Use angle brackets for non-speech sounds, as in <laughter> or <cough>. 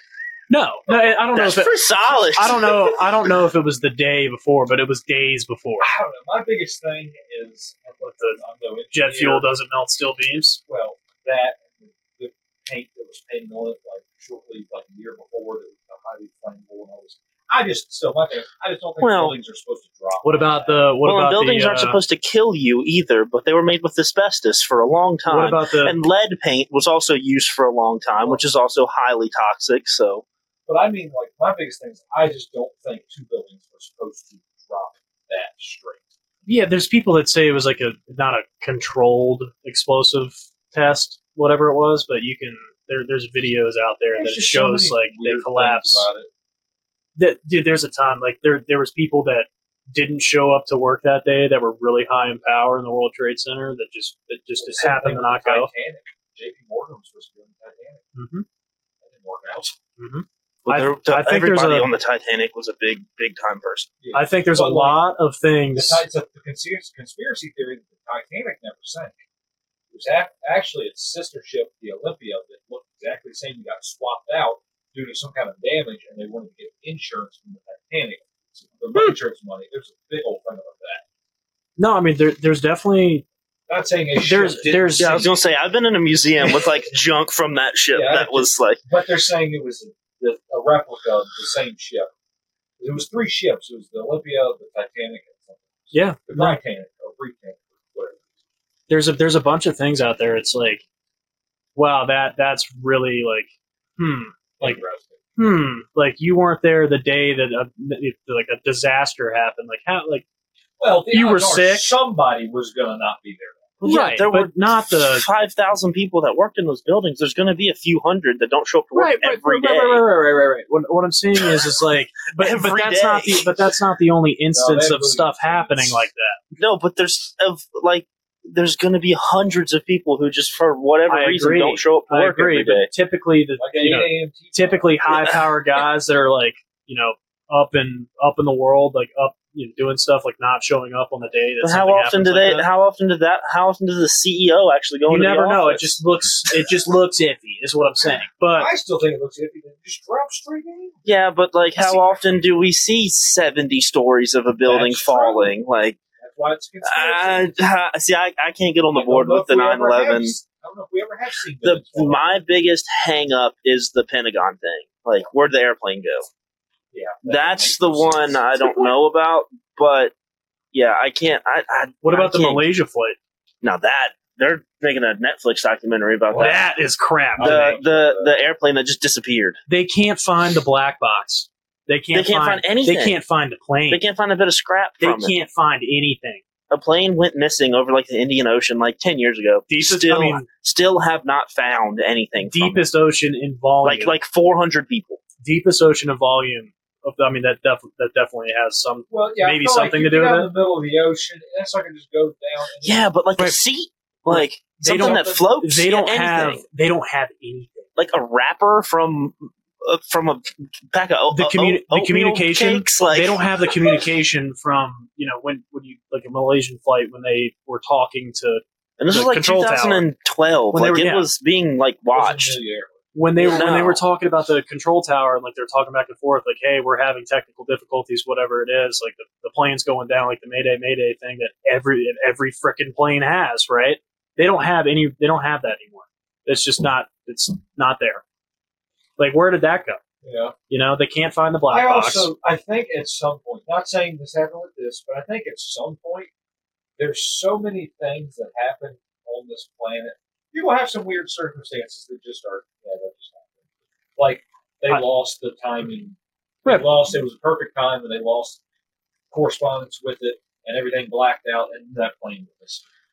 No, no, I I don't know That's if it, pretty solid. I don't know. I don't know if it was the day before, but it was days before. I don't know. My biggest thing is what the I'm no Jet engineer. fuel doesn't melt steel beams. Well, that and the paint that was painted on it like shortly, like a year before that was highly flammable and all this. I just so my thing, I just don't think Well- buildings are supposed to drop. What like about that. the what well, about and buildings the, aren't uh, supposed to kill you either, but they were made with asbestos for a long What time. about the and lead paint was also used for a long time, which is also highly toxic. So But I mean, like my biggest thing is I just don't think two buildings were supposed to drop that straight. yeah? There's people that say it was like a not a controlled explosive test, whatever it was, but you can there. There's videos out there that just so shows many like they weird things collapse. about it. That dude, there's a time like there there was people that didn't show up to work that day that were really high in power in the World Trade Center that just that just, just Same happened thing to with not the go. Titanic. J.P. Morgan was supposed to be on the Titanic. hmm That didn't work out. hmm But I- there- I think there's everybody a- on the Titanic was a big, big time person. I think there's a But, like, lot of The, things. ti- it's a- the conspiracy, conspiracy theory that the Titanic never sank. It was ac actually its sister ship, the Olympia, that looked exactly the same. You got swapped out due to some kind of damage, and they wanted to get insurance from the Titanic. So the Hmm. insurance money, there's a big old thing about that. No, I mean there, there's definitely Not saying it There's- didn't there's- Yeah, I was gonna say I've been in a museum <laughs> with like junk from that ship Yeah, I that was like But they're saying it was a, a replica of the same ship. It was three ships. It was the Olympia, the Titanic, and something. yeah. The no, Britannic, or Britannic, whatever. there's a there's a bunch of things out there. It's like, wow, that that's really like, hmm, Like- Interesting. hmm, like you weren't there the day that a, if, like a disaster happened. Like how like Well, the You were odds are sick? Somebody was going to not be there. Yeah, right, there but were not the five thousand people that worked in those buildings. There's going to be a few hundred that don't show up to work every <laughs> day. right, right, right, right, right, right. What, what I'm saying is, is like, <laughs> but, but Every that's not day. the, but that's not the only instance that of really stuff makes sense. happening like that. No, but there's of like there's going to be hundreds of people who just for whatever I reason agree. don't show up to I work agree, every day. but typically the, Like an you know, 8 a.m. tea time. typically high power <laughs> guys that are like, you know, up and up in the world, like up, you know, doing stuff like not showing up on the day. That But how something often happens do like they? that. how often did that? How often does the CEO actually go? you into the never know. It office? just looks, it just looks iffy, is what I'm saying. But I still think it looks iffy. It just dropped straight in. yeah, but like, I how see. often do we see seventy stories of a building That's true. falling? Like, That's why it's I, conspiracy. see, I, I can't get on the I don't Uh, board know with if the we ever 9/11. have- I don't know if we ever have seen the buildings fall. my biggest hang up is the Pentagon thing. Like where'd the airplane go? Yeah, that That's makes the sense. one I don't know about, but yeah, I can't I, I what I about the can't- Malaysia flight? Now that they're making a Netflix documentary about that. That is crap. The the the airplane that just disappeared. they can't find the black box. They can't, They can't find anything. They can't find the plane. They can't find a bit of scrap They from it. can't find anything. A plane went missing over like the Indian Ocean like ten years ago. Deepest, still I mean, still have not found anything. from it. deepest ocean in volume. like like four hundred people. deepest ocean in volume. Of, I mean, that def, that definitely has some. Well, yeah, I Maybe feel something like to do you get with out it? In the middle of the ocean, that's like it just goes down. and- Yeah, but like a Right. seat, like They something don't- that floats. They don't anything. have. They don't have anything. like a wrapper from uh, from a pack of o- The o- communi- the oatmeal communication, cakes. Like they don't have the communication from you know when when you like a Malaysian flight when they were talking to and this the was like control tower. 2012. When they Like were- it yeah. was being like watched. when they were when they No. were talking about the control tower and like they're talking back and forth like hey we're having technical difficulties whatever it is like the, the plane's going down like the mayday mayday thing that every every frickin' plane has right they don't have any they don't have that anymore it's just not it's not there like where did that go Yeah. you know they can't find the black I box also, I think at some point, not saying this happened with this, but I think at some point, there's so many things that happen on this planet. You will have some weird circumstances that just are, yeah, that just happened. Like, they I- lost the timing. They Right. lost, it was a perfect time, and they lost correspondence with it, and everything blacked out, and that plane was.